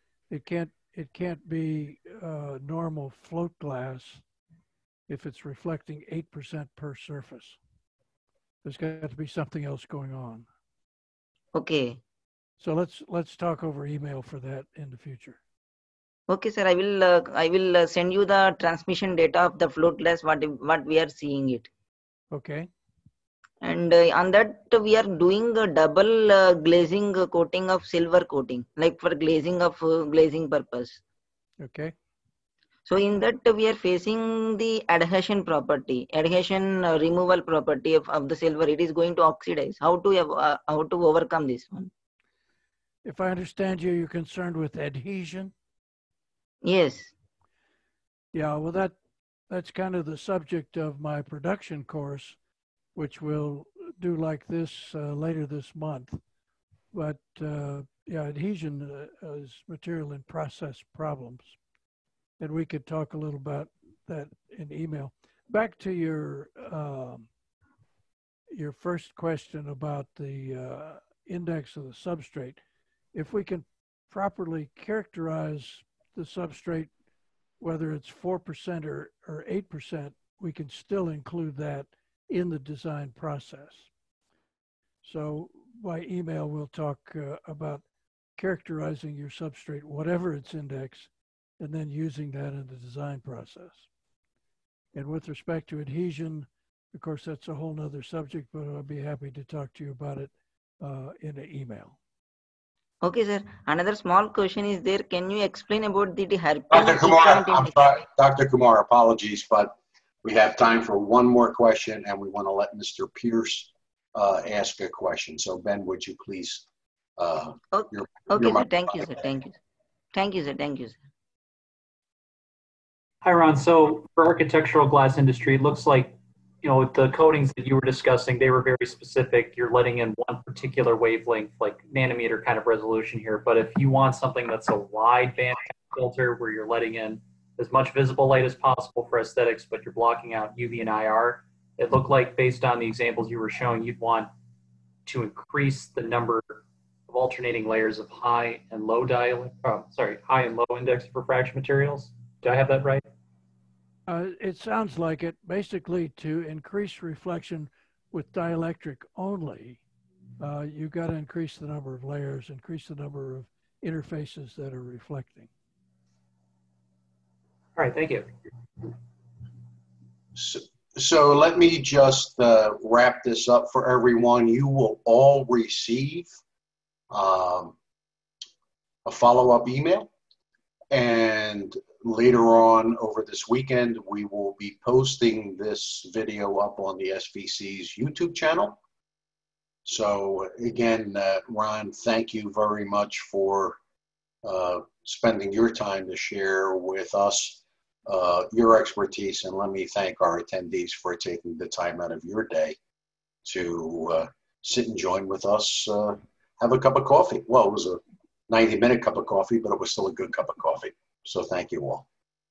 It can't. It can't be uh, normal float glass if it's reflecting eight percent per surface. There's got to be something else going on. Okay. So let's let's talk over email for that in the future. Okay, sir. I will. Uh, I will uh, send you the transmission data of the float glass. What what we are seeing it. Okay. And uh, on that we are doing a double uh, glazing uh, coating of silver coating, like for glazing of uh, glazing purpose. Okay. So in that we are facing the adhesion property, adhesion uh, removal property of, of the silver. It is going to oxidize. How to uh, how to overcome this one? If I understand you, you're concerned with adhesion. Yes. Yeah. Well, that that's kind of the subject of my production course, which we'll do like this uh, later this month. But uh, yeah, adhesion uh, is material and process problems. And we could talk a little about that in email. Back to your um, your first question about the uh, index of the substrate. If we can properly characterize the substrate, whether it's 4% or, or 8%, we can still include that in the design process. So by email, we'll talk uh, about characterizing your substrate, whatever its index, and then using that in the design process. And with respect to adhesion, of course, that's a whole nother subject, but I'll be happy to talk to you about it uh, in an email. Okay, sir. Another small question is there. Can you explain about the, the Dr. Kumar, I'm sorry, Dr. Kumar, apologies, but we have time for one more question and we want to let Mr. Pierce uh, ask a question. So Ben, would you please? uh, Okay, your- okay, your sir. Thank you, sir. Thank you. Thank you, sir. Thank you, sir. Hi, Ron. So for architectural glass industry, it looks like, you know, the coatings that you were discussing, they were very specific. You're letting in one particular wavelength, like nanometer kind of resolution here. But if you want something that's a wide band filter where you're letting in as much visible light as possible for aesthetics, but you're blocking out UV and IR, it looked like based on the examples you were showing, you'd want to increase the number of alternating layers of high and low dielectric, oh, sorry, high and low index refraction materials. Do I have that right? Uh, it sounds like it. Basically, to increase reflection with dielectric only, uh, you've got to increase the number of layers, increase the number of interfaces that are reflecting. All right, thank you. So, so let me just uh, wrap this up for everyone. You will all receive um, a follow-up email. And later on over this weekend, we will be posting this video up on the SVC's YouTube channel. So again, uh, Ron, thank you very much for uh, spending your time to share with us uh, your expertise, and let me thank our attendees for taking the time out of your day to uh, sit and join with us, uh, have a cup of coffee. Well, it was a 90 minute cup of coffee, but it was still a good cup of coffee. So thank you all.